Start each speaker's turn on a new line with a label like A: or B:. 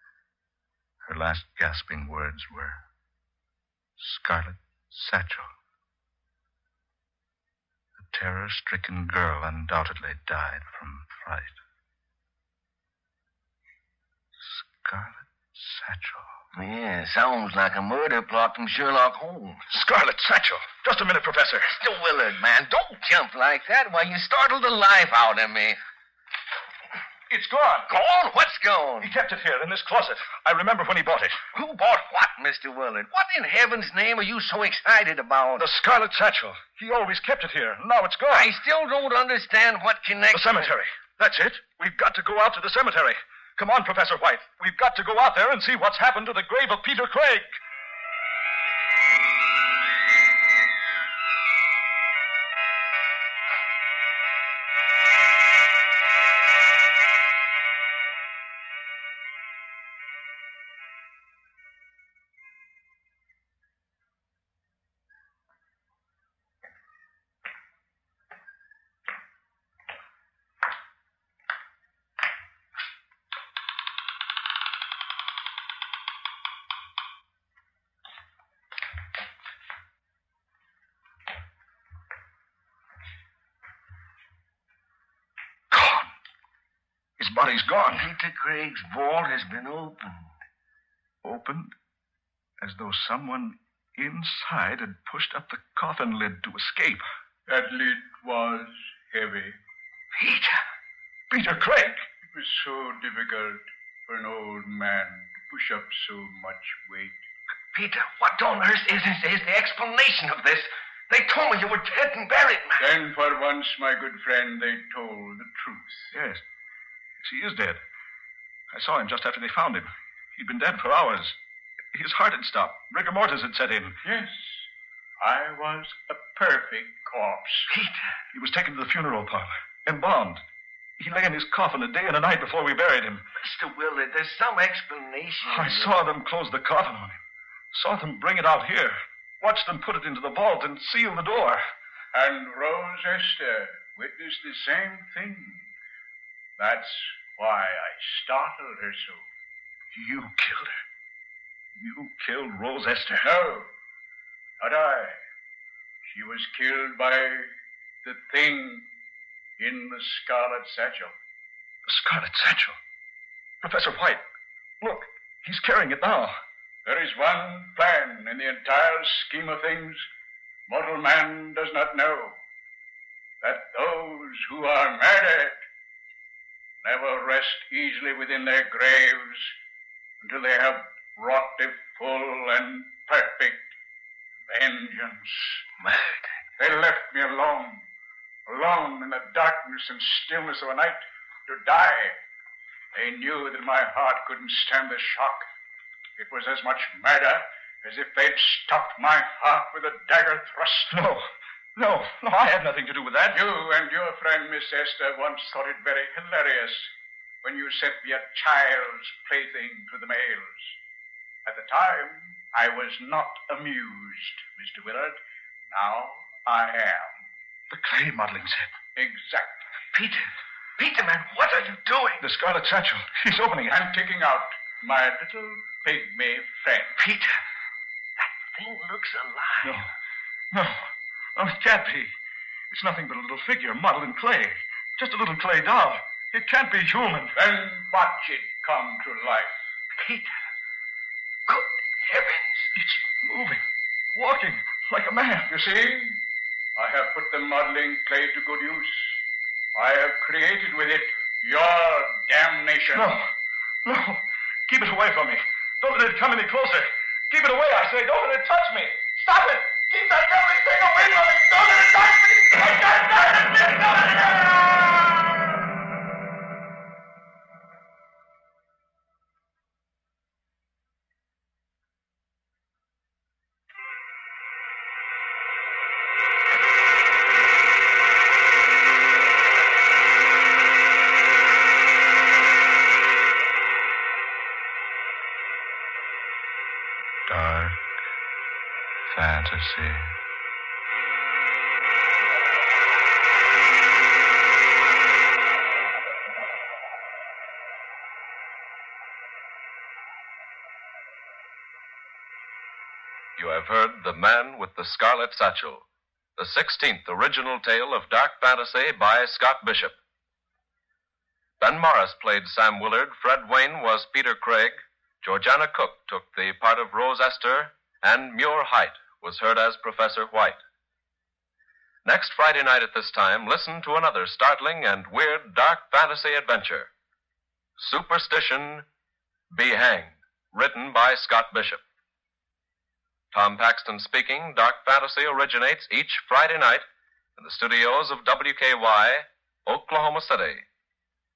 A: Her last gasping words were Scarlet Satchel. The terror stricken girl undoubtedly died from fright. Scarlet Satchel.
B: Yeah, sounds like a murder plot from Sherlock Holmes.
A: Scarlet Satchel. Just a minute, Professor.
B: Mr. Willard, man, don't jump like that. Why, you startled the life out of me.
A: It's gone.
B: Gone? What's gone?
A: He kept it here in this closet. I remember when he bought it.
B: Who bought what, Mr. Willard? What in heaven's name are you so excited about?
A: The Scarlet Satchel. He always kept it here. Now it's gone.
B: I still don't understand what connection.
A: The cemetery. That's it. We've got to go out to the cemetery. Come on, Professor White. We've got to go out there and see what's happened to the grave of Peter Craig.
B: Craig's vault has been opened.
A: Opened as though someone inside had pushed up the coffin lid to escape.
C: That lid was heavy.
B: Peter!
A: Peter Craig!
C: It was so difficult for an old man to push up so much weight.
B: Peter, what on earth is, is, is the explanation of this? They told me you were dead and buried, man.
C: Then, for once, my good friend, they told the truth.
A: Yes. She is dead. I saw him just after they found him. He'd been dead for hours. His heart had stopped. Rigor mortis had set in.
C: Yes, I was a perfect corpse.
B: Peter!
A: He was taken to the funeral parlor, embalmed. He lay in his coffin a day and a night before we buried him.
B: Mr. Willard, there's some explanation.
A: I saw them close the coffin on him. Saw them bring it out here. Watched them put it into the vault and seal the door.
C: And Rose Esther witnessed the same thing. That's why I startled her so.
A: You killed her. You killed Rose Esther.
C: No, not I. She was killed by the thing in the scarlet satchel.
A: The Scarlet Satchel. Professor White, look, he's carrying it now.
C: There is one plan in the entire scheme of things mortal man does not know. That those who are murdered never rest easily within their graves until they have wrought a full and perfect vengeance.
B: Murder.
C: They left me alone, alone in the darkness and stillness of a night to die. They knew that my heart couldn't stand the shock. It was as much murder as if they'd stopped my heart with a dagger thrust.
A: No, no, no, I had nothing to do with that.
C: You and your friend, Miss Esther, once thought it very hilarious when you sent me a child's plaything through the mails. At the time, I was not amused, Mr. Willard. Now I am.
A: The clay modeling set.
C: Exactly.
B: Peter! Peter, man, what are you doing?
A: The Scarlet Satchel. He's opening it.
C: I'm taking out my little pygmy friend.
B: Peter, that thing looks alive.
A: No, no, Oh, can't be. It's nothing but a little figure modeled in clay. Just a little clay doll. It can't be human.
C: Then watch it come to life.
B: Peter, good heavens.
A: It's moving, walking like a man.
C: You see, I have put the modeling clay to good use. I have created with it your damnation.
A: No, no. Keep it away from me. Don't let it come any closer. Keep it away, I say. Don't let it touch me. Stop it. Keep that deadly thing away from me. Don't let it touch me.
D: You have heard The Man with the Scarlet Satchel, the 16th original tale of dark fantasy by Scott Bishop. Ben Morris played Sam Willard, Fred Wayne was Peter Craig, Georgiana Cook took the part of Rose Esther, and Muir Height was heard as Professor White. Next Friday night at this time, listen to another startling and weird dark fantasy adventure Superstition Be Hanged, written by Scott Bishop. Tom Paxton speaking. Dark Fantasy originates each Friday night in the studios of WKY, Oklahoma City.